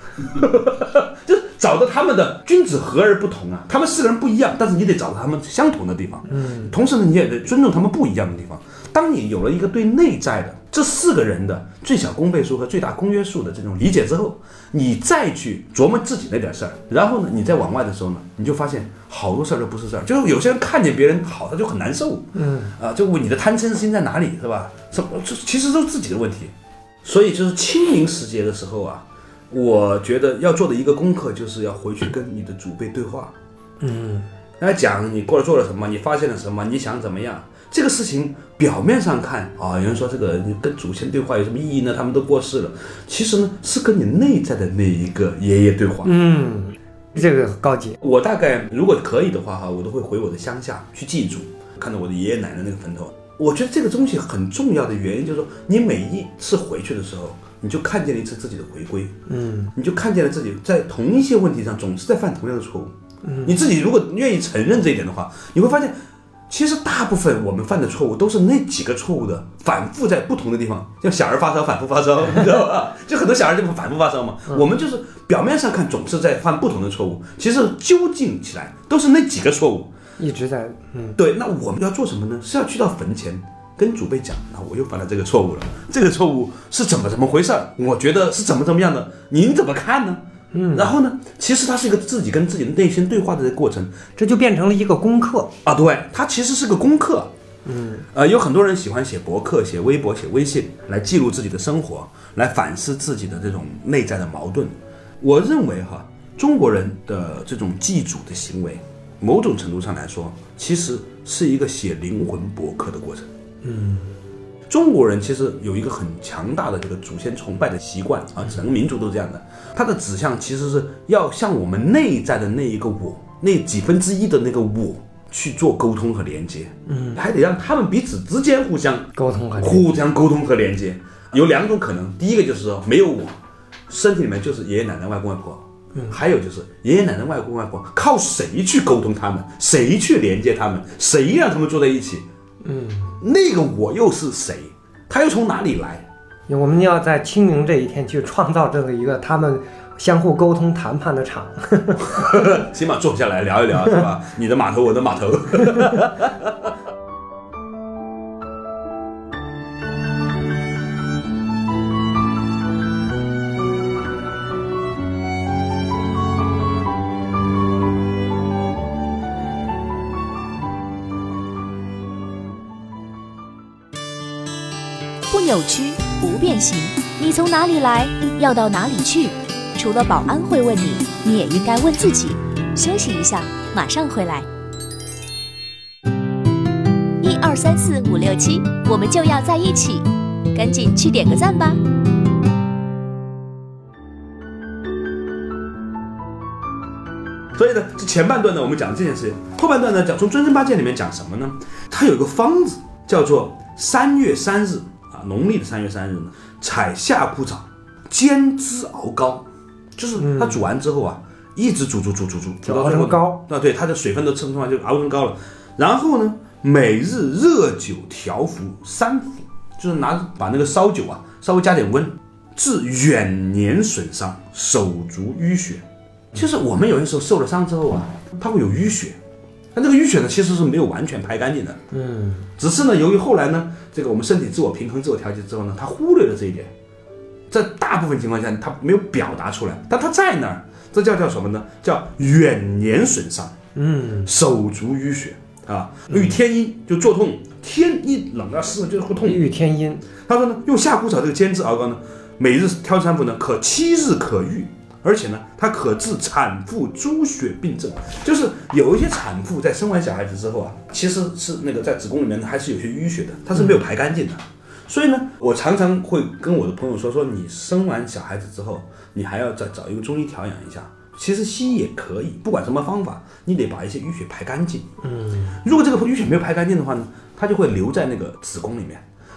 就是找到他们的君子和而不同啊，他们四个人不一样，但是你得找到他们相同的地方。嗯，同时呢，你也得尊重他们不一样的地方。当你有了一个对内在的这四个人的最小公倍数和最大公约数的这种理解之后，你再去琢磨自己那点事儿，然后呢，你再往外的时候呢，你就发现好多事儿都不是事儿。就是有些人看见别人好，他就很难受。嗯，啊，就问你的贪嗔心在哪里，是吧？什么？这其实都是自己的问题。所以就是清明时节的时候啊，我觉得要做的一个功课就是要回去跟你的祖辈对话。嗯，来讲你过来做了什么，你发现了什么，你想怎么样？这个事情表面上看啊，有人说这个你跟祖先对话有什么意义呢？他们都过世了。其实呢，是跟你内在的那一个爷爷对话。嗯，这个高级，我大概如果可以的话哈，我都会回我的乡下去祭祖，看到我的爷爷奶奶那个坟头。我觉得这个东西很重要的原因就是说，你每一次回去的时候，你就看见了一次自己的回归，嗯，你就看见了自己在同一些问题上总是在犯同样的错误。嗯，你自己如果愿意承认这一点的话，你会发现。其实大部分我们犯的错误都是那几个错误的反复在不同的地方，像小儿发烧反复发烧，你知道吧？就很多小孩就反复发烧嘛。我们就是表面上看总是在犯不同的错误，其实究竟起来都是那几个错误一直在，嗯，对。那我们要做什么呢？是要去到坟前跟祖辈讲，那我又犯了这个错误了，这个错误是怎么怎么回事？我觉得是怎么怎么样的，您怎么看呢？嗯，然后呢？其实它是一个自己跟自己的内心对话的过程，这就变成了一个功课啊。对，它其实是个功课。嗯，呃，有很多人喜欢写博客、写微博、写微信来记录自己的生活，来反思自己的这种内在的矛盾。我认为哈，中国人的这种祭祖的行为，某种程度上来说，其实是一个写灵魂博客的过程。嗯。中国人其实有一个很强大的这个祖先崇拜的习惯啊，整个民族都是这样的。它的指向其实是要向我们内在的那一个我，那几分之一的那个我去做沟通和连接。嗯，还得让他们彼此之间互相沟通和互相沟通和连接。有两种可能，第一个就是说没有我，身体里面就是爷爷奶奶、外公外婆。嗯，还有就是爷爷奶奶、外公外婆靠谁去沟通他们？谁去连接他们？谁让他们坐在一起？嗯，那个我又是谁？他又从哪里来？我们要在清明这一天去创造这么一个他们相互沟通谈判的场，起码坐下来聊一聊，是吧？你的码头，我的码头。哪里来，要到哪里去？除了保安会问你，你也应该问自己。休息一下，马上回来。一二三四五六七，我们就要在一起，赶紧去点个赞吧。所以呢，这前半段呢，我们讲这件事情；后半段呢，讲从《尊生八戒》里面讲什么呢？它有个方子，叫做三月三日啊。农历的三月三日呢，采夏枯草，煎汁熬膏，就是它煮完之后啊，一直煮煮煮煮煮，煮到成膏。啊，对，它的水分都蒸出来，就熬成膏了。然后呢，每日热酒调服三服，就是拿把那个烧酒啊，稍微加点温，治远年损伤、手足淤血。就是我们有些时候受了伤之后啊，它会有淤血。但这个淤血呢，其实是没有完全排干净的，嗯，只是呢，由于后来呢，这个我们身体自我平衡、自我调节之后呢，他忽略了这一点，在大部分情况下，他没有表达出来，但他在那儿，这叫叫什么呢？叫远年损伤，嗯，手足淤血。啊，遇天阴就作痛，天一冷啊湿就是会痛，遇天阴。他说呢，用夏枯草这个煎制熬膏呢，每日挑三服呢，可七日可愈。而且呢，它可治产妇猪血病症，就是有一些产妇在生完小孩子之后啊，其实是那个在子宫里面还是有些淤血的，它是没有排干净的。所以呢，我常常会跟我的朋友说，说你生完小孩子之后，你还要再找一个中医调养一下。其实西医也可以，不管什么方法，你得把一些淤血排干净。嗯，如果这个淤血没有排干净的话呢，它就会留在那个子宫里面。